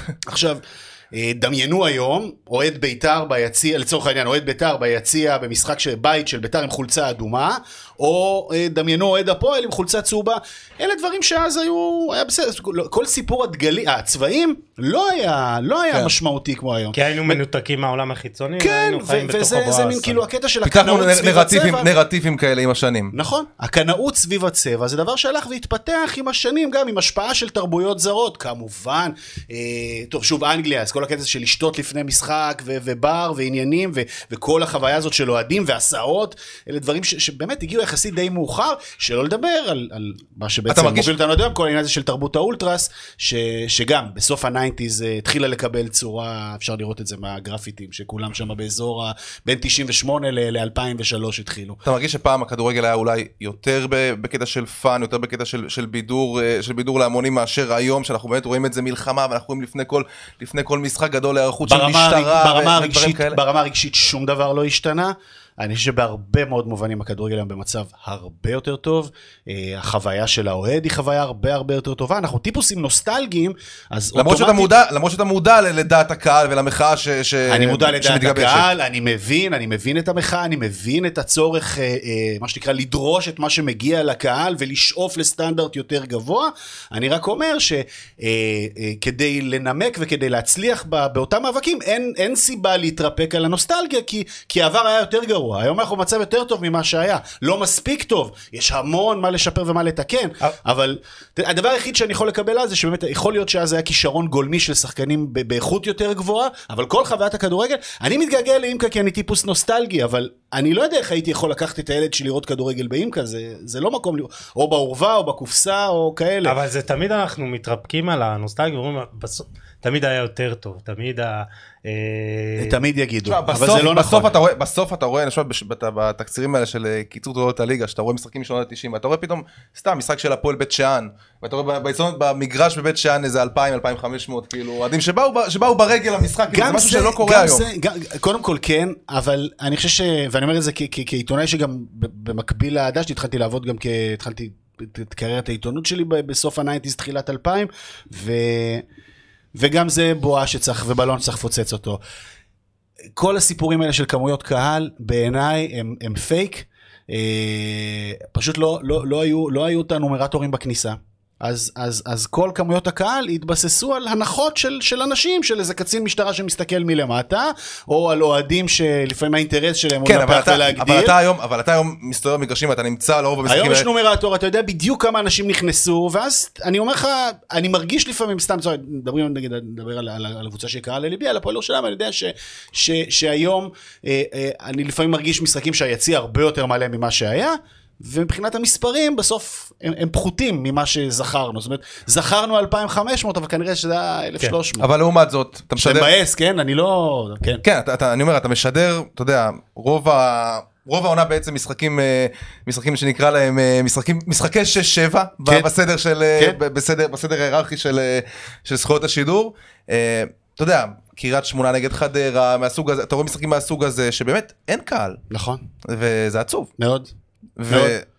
עכשיו, אה, דמיינו היום, אוהד בית"ר ביציע, לצורך העניין, אוהד בית"ר ביציע במשחק של בית של בית"ר עם חולצה אדומה, או אה, דמיינו אוהד הפועל עם חולצה צהובה. אלה דברים שאז היו, היה בסדר, כל סיפור הדגלי, הצבעים, לא היה, לא היה כן. משמעותי כמו היום. כי היינו מנותקים מהעולם החיצוני, כן, והיינו ו- חיים בתוך וזה זה הבועה. מין כאילו הקטע של פיתחנו הקנאות סביב נרטיבים, הצבע. נרטיבים כאלה עם השנים. נכון, הקנאות סביב הצבע זה דבר שהלך והתפתח עם השנים, גם עם השפעה של תרבויות זרות, כמובן. אה, טוב, שוב, אנגליה, אז כל הקטע של לשתות לפני משחק, ו- ובר, ועניינים, ו- וכל החוויה הזאת של אוהדים והסעות, אלה דברים ש- שבאמת הגיעו יחסית די מאוחר, שלא לדבר על, על מה שבעצם מרגיש- מוביל אותנו עד היום, כל העניין הזה של תרבות האולטרס, ש- שגם בסוף הניינטיז אה, התחילה לקבל צורה, אפשר לראות את זה מהגרפיטים, שכולם שם באזור ה... בין 98 ל-2003 התחילו. אתה מרגיש שפעם הכדורגל היה אולי יותר בקטע של פאן, יותר בקטע של, של בידור, אה, של בידור להמונים מאשר היום, שאנחנו באמת רואים את זה מלחמה, ואנחנו רואים לפני כל, לפני כל משחק גדול היערכות של משטרה, ברמה, ודברים הרגשית, כאלה. ברמה הרגשית שום דבר לא השתנה. אני חושב שבהרבה מאוד מובנים הכדורגל היום במצב הרבה יותר טוב. אה, החוויה של האוהד היא חוויה הרבה הרבה יותר טובה. אנחנו טיפוסים נוסטלגיים, אז למרות שאתה מודע, למרות שאתה מודע לדעת הקהל ולמחאה ש, ש, אני מודע לדעת. הקהל, אני מבין, אני מבין את המחאה, אני מבין את הצורך, אה, אה, מה שנקרא, לדרוש את מה שמגיע לקהל ולשאוף לסטנדרט יותר גבוה. אני רק אומר שכדי לנמק וכדי להצליח באותם מאבקים, אין, אין סיבה להתרפק על הנוסטלגיה, כי, כי העבר היה יותר גרוע. היום אנחנו במצב יותר טוב ממה שהיה. לא מספיק טוב, יש המון מה לשפר ומה לתקן, אה. אבל הדבר היחיד שאני יכול לקבל אז זה שבאמת יכול להיות שאז היה כישרון גולמי של שחקנים באיכות יותר גבוהה, אבל כל חוויית הכדורגל, אני מתגעגע לאימקה כי אני טיפוס נוסטלגי, אבל אני לא יודע איך הייתי יכול לקחת את הילד שלי לראות כדורגל באימקה, זה, זה לא מקום, לראות, או בעורבה או בקופסה או כאלה. אבל זה תמיד אנחנו מתרפקים על הנוסטלגיה, תמיד היה יותר טוב, תמיד ה... אה, תמיד יגידו, אבל זה לא בסוף נכון. אתה רואה, בסוף אתה רואה, אני חושב, בש- בת- בתקצירים האלה של אה, קיצור תעודות הליגה, שאתה רואה משחקים משנות ה-90, אתה רואה פתאום, סתם, משחק של הפועל בית שאן, ואתה רואה במגרש בבית שאן איזה 2,000, 2,500, כאילו, אוהדים שבאו ברגל למשחק, כאילו, זה משהו שלא קורה היום. זה, גם, קודם כל כן, אבל אני חושב ש... ואני אומר את זה כעיתונאי שגם ב- במקביל לעדה שלי התחלתי לעבוד גם כ... התחלתי את קריירת העיתונות שלי ב- בסוף הניינטיז, תחילת 2000, ו... וגם זה בועה שצריך, ובלון שצריך לפוצץ אותו. כל הסיפורים האלה של כמויות קהל, בעיניי הם, הם פייק. אה, פשוט לא, לא, לא, היו, לא היו את הנומרטורים בכניסה. אז, אז, אז כל כמויות הקהל התבססו על הנחות של, של אנשים, של איזה קצין משטרה שמסתכל מלמטה, או על אוהדים שלפעמים האינטרס שלהם הוא כן, לנפח אתה, ולהגדיר. אבל אתה היום, אבל אתה היום מסתובב במגרשים ואתה נמצא לרוב במשחקים היום יש. נומרטור, אתה יודע בדיוק כמה אנשים נכנסו, ואז אני אומר לך, אני מרגיש לפעמים, סתם, צורך, מדברים, נגיד, נדבר על, על, על הקבוצה שיקרה לליבי, על הפועל ירושלים, אני יודע ש, ש, שהיום אה, אה, אני לפעמים מרגיש משחקים שהיציע הרבה יותר מלא ממה שהיה. ומבחינת המספרים בסוף הם, הם פחותים ממה שזכרנו, זאת אומרת זכרנו 2,500 אבל כנראה שזה היה 1,300. אבל לעומת זאת, אתה משדר... מבאס, כן? אני לא... כן. כן, אתה, אתה, אני אומר, אתה משדר, אתה יודע, רוב ה... רוב העונה בעצם משחקים, אה, משחקים שנקרא להם אה, משחקים, משחקי 6-7 כן. בסדר של, אה, כן. בסדר, בסדר ההיררכי של, של זכויות השידור. אתה יודע, קריית שמונה נגד חדרה, מהסוג הזה, אתה רואה משחקים מהסוג הזה, שבאמת אין קהל, נכון, וזה עצוב. מאוד. ו...